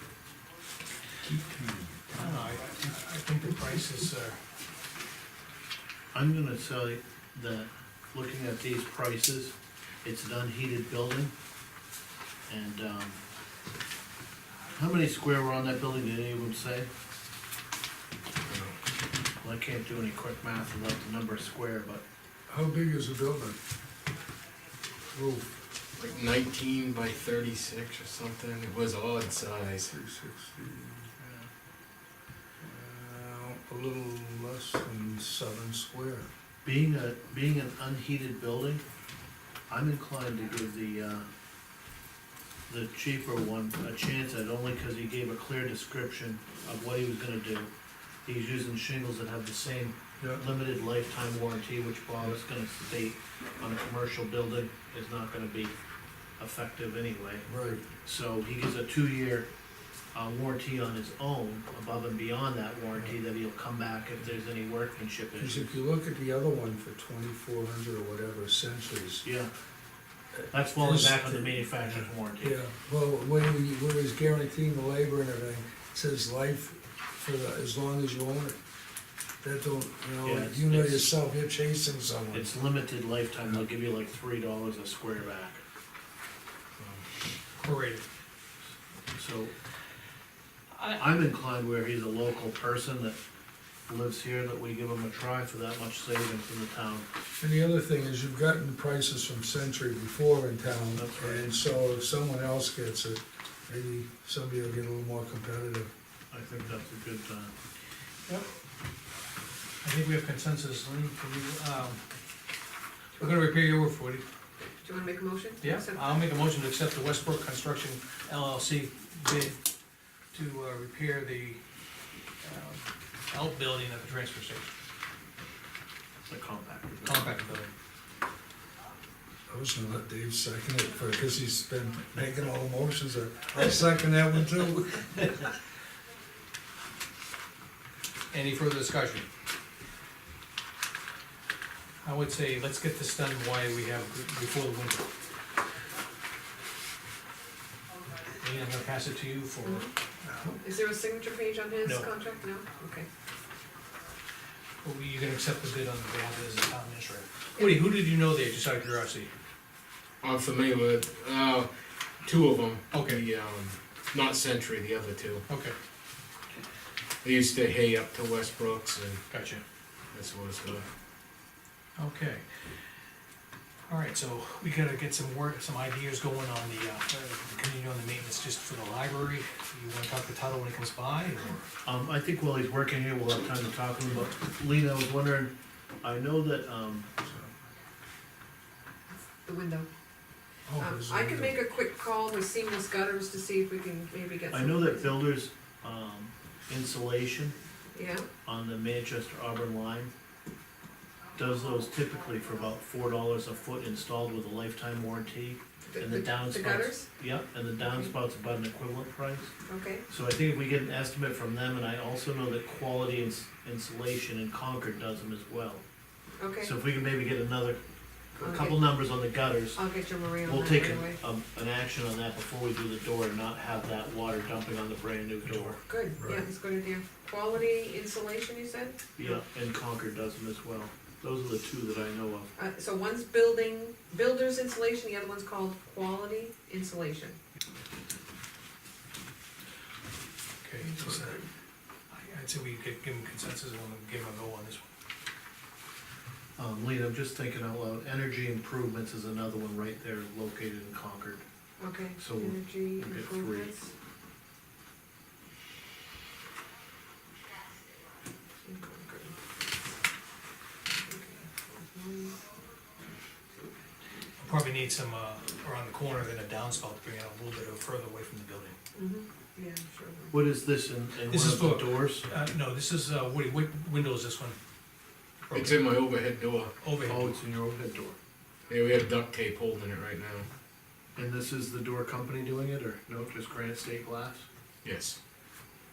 I'm gonna tell you that, looking at these prices, it's an unheated building. And, um, how many square were on that building, did anyone say? Well, I can't do any quick math without the number of square, but How big is the building? Roof, like nineteen by thirty-six or something, it was odd size. three sixty, uh, a little less than seven square. being a, being an unheated building, I'm inclined to give the, uh, the cheaper one a chance at it, only cause he gave a clear description of what he was gonna do. He's using shingles that have the same Yeah, limited lifetime warranty, which Bob is gonna state on a commercial building is not gonna be effective anyway. right, So he gives a two-year, uh, warranty on his own, above and beyond that warranty, that he'll come back if there's any workmanship cause issues. if you look at the other one for twenty-four hundred or whatever centuries, Yeah, that's falling This- back on the manufacturer's warranty. Yeah, well, when we, when he's guaranteeing the labor and everything, it says life for the, as long as you own it. That don't, you know, Yeah, like it's- you know it's- yourself, you're chasing someone. It's limited lifetime, they'll give you like three dollars a square back, Great. so I, I'm inclined where he's a local person that lives here, that we give him a try for that much savings in the town. And the other thing is you've gotten prices from Century before in town, That's right. and so if someone else gets it, maybe somebody will get a little more competitive. I think that's a good uh, time. I think we have consensus, Lean, for you, um, we're gonna repair your roof, Woody. Do you wanna make a motion? Yeah, So- I'll make a motion to accept the Westbrook Construction LLC bid to, uh, repair the, um, outbuilding at the transfer station, The compact. compact building. I was gonna let Dave second it, because he's been making all the motions, I'll second that one too. Any further discussion? I would say, let's get this done while we have, before the winter. Lean, I'm gonna pass it to you for, Is there a signature page on his No. contract? No? Okay. Well, oh, you can accept the bid on the behalf of the town administrator. Woody, who did you know there, just out of curiosity? I'm familiar with, uh, two of them. Okay. The, um, not Century, the other two. Okay, They used to hay up to Westbrook's and gotcha. that sort of stuff. Okay. All right, so we gotta get some work, some ideas going on the, uh, continue on the maintenance just for the library. You wanna talk to Tyler when he comes by, or? Um, I think while he's working here, we'll have time to talk to him, but Lena, I was wondering, I know that, um, The window. Oh, Um, there's I a- can make a quick call with seamless gutters to see if we can maybe get some. I know that builders, um, insulation Yeah, on the Manchester Auburn line does those typically for about four dollars a foot installed with a lifetime warranty, the, and the the downspouts. the gutters, Yep, and the downspouts about an equivalent price. okay, So I think if we get an estimate from them, and I also know that quality Ins- insulation in Concord does them as well. okay. So if we can maybe get another, a Okay. couple numbers on the gutters, I'll get your Maria on we'll that take right an, away. um, an action on that before we do the door and not have that water dumping on the brand new door. Good, yeah, Right. it's good idea. Quality insulation, you said? Yeah, and Concord does them as well. Those are the two that I know of. Uh, so one's building, builder's insulation, the other one's called quality insulation. Okay, so, I- I'd say we could give him consensus and we'll give him a go on this one. Um, Lean, I'm just thinking out loud, energy improvements is another one right there located in Concord. Okay, So we'll energy get three. improvements. In Concord. Okay, one. We'll Probably need some, uh, around the corner, then a downspout to bring it a little bit further away from the building. Mm-hmm, yeah, sure. What is this in, in This one is of the for- doors? Uh, no, this is, uh, Woody, what window is this one? It's in my overhead door. Overhead. Oh, it's in your overhead door. Yeah, we have duct tape holding it right now. And this is the door company doing it, or no, just Granite State Glass? Yes.